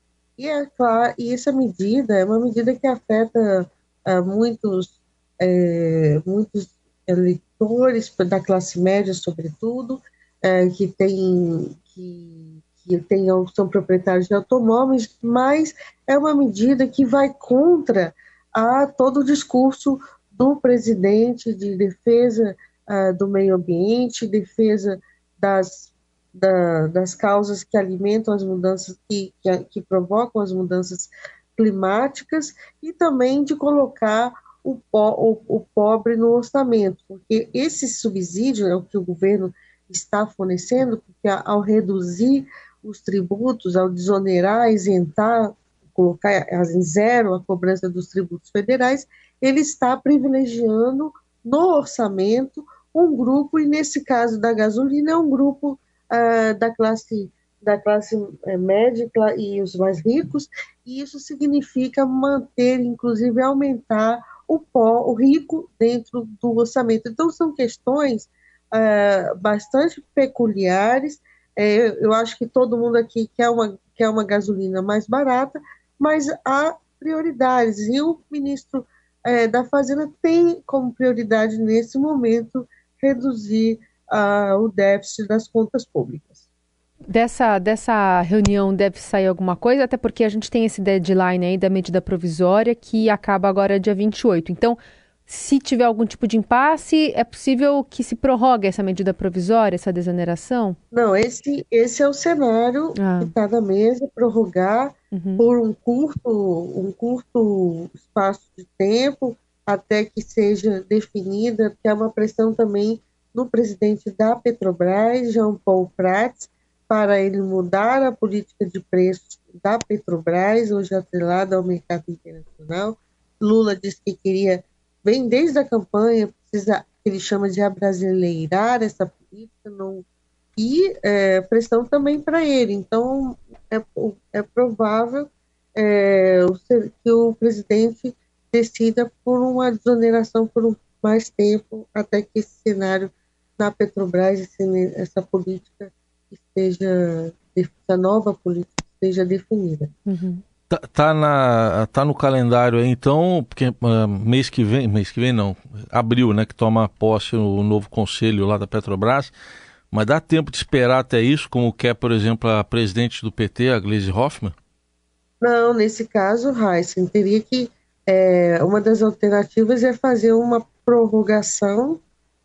e, é claro, e essa medida é uma medida que afeta uh, muitos, é, muitos eleitores da classe média, sobretudo, é, que, tem, que, que tem, são proprietários de automóveis, mas é uma medida que vai contra a todo o discurso do presidente de defesa uh, do meio ambiente, defesa das da, das causas que alimentam as mudanças, que, que, que provocam as mudanças climáticas e também de colocar o, po, o, o, pobre no orçamento, porque esse subsídio é o que o governo está fornecendo, porque ao reduzir os tributos, ao desonerar, isentar, colocar em zero a cobrança dos tributos federais, ele está privilegiando no orçamento um grupo, e nesse caso da gasolina, é um grupo uh, da classe da classe eh, média e os mais ricos, e isso significa manter, inclusive aumentar o pó, o rico dentro do orçamento. Então são questões uh, bastante peculiares. É, eu acho que todo mundo aqui quer uma, quer uma gasolina mais barata, mas há prioridades, e o ministro é, da Fazenda tem como prioridade nesse momento reduzir uh, o déficit das contas públicas. Dessa, dessa reunião deve sair alguma coisa, até porque a gente tem esse deadline aí da medida provisória que acaba agora dia 28. Então, se tiver algum tipo de impasse, é possível que se prorrogue essa medida provisória, essa desoneração? Não, esse, esse é o cenário ah. que está na mesa, prorrogar uhum. por um curto, um curto espaço de tempo, até que seja definida, porque é uma pressão também no presidente da Petrobras, Jean Paul Prats, para ele mudar a política de preços da Petrobras, hoje atrelada ao mercado internacional. Lula disse que queria, vem desde a campanha, precisa, que ele chama de abrasileirar essa política, não, e é, pressão também para ele. Então, é, é provável é, que o presidente decida por uma desoneração por mais tempo, até que esse cenário na Petrobras, essa política esteja, essa nova política esteja definida. Uhum. Tá, tá, na, tá no calendário aí, então, porque uh, mês que vem, mês que vem não, abril, né, que toma posse o novo conselho lá da Petrobras, mas dá tempo de esperar até isso, como quer, por exemplo, a presidente do PT, a Gleisi Hoffmann? Não, nesse caso, Heisen, teria que, é, uma das alternativas é fazer uma prorrogação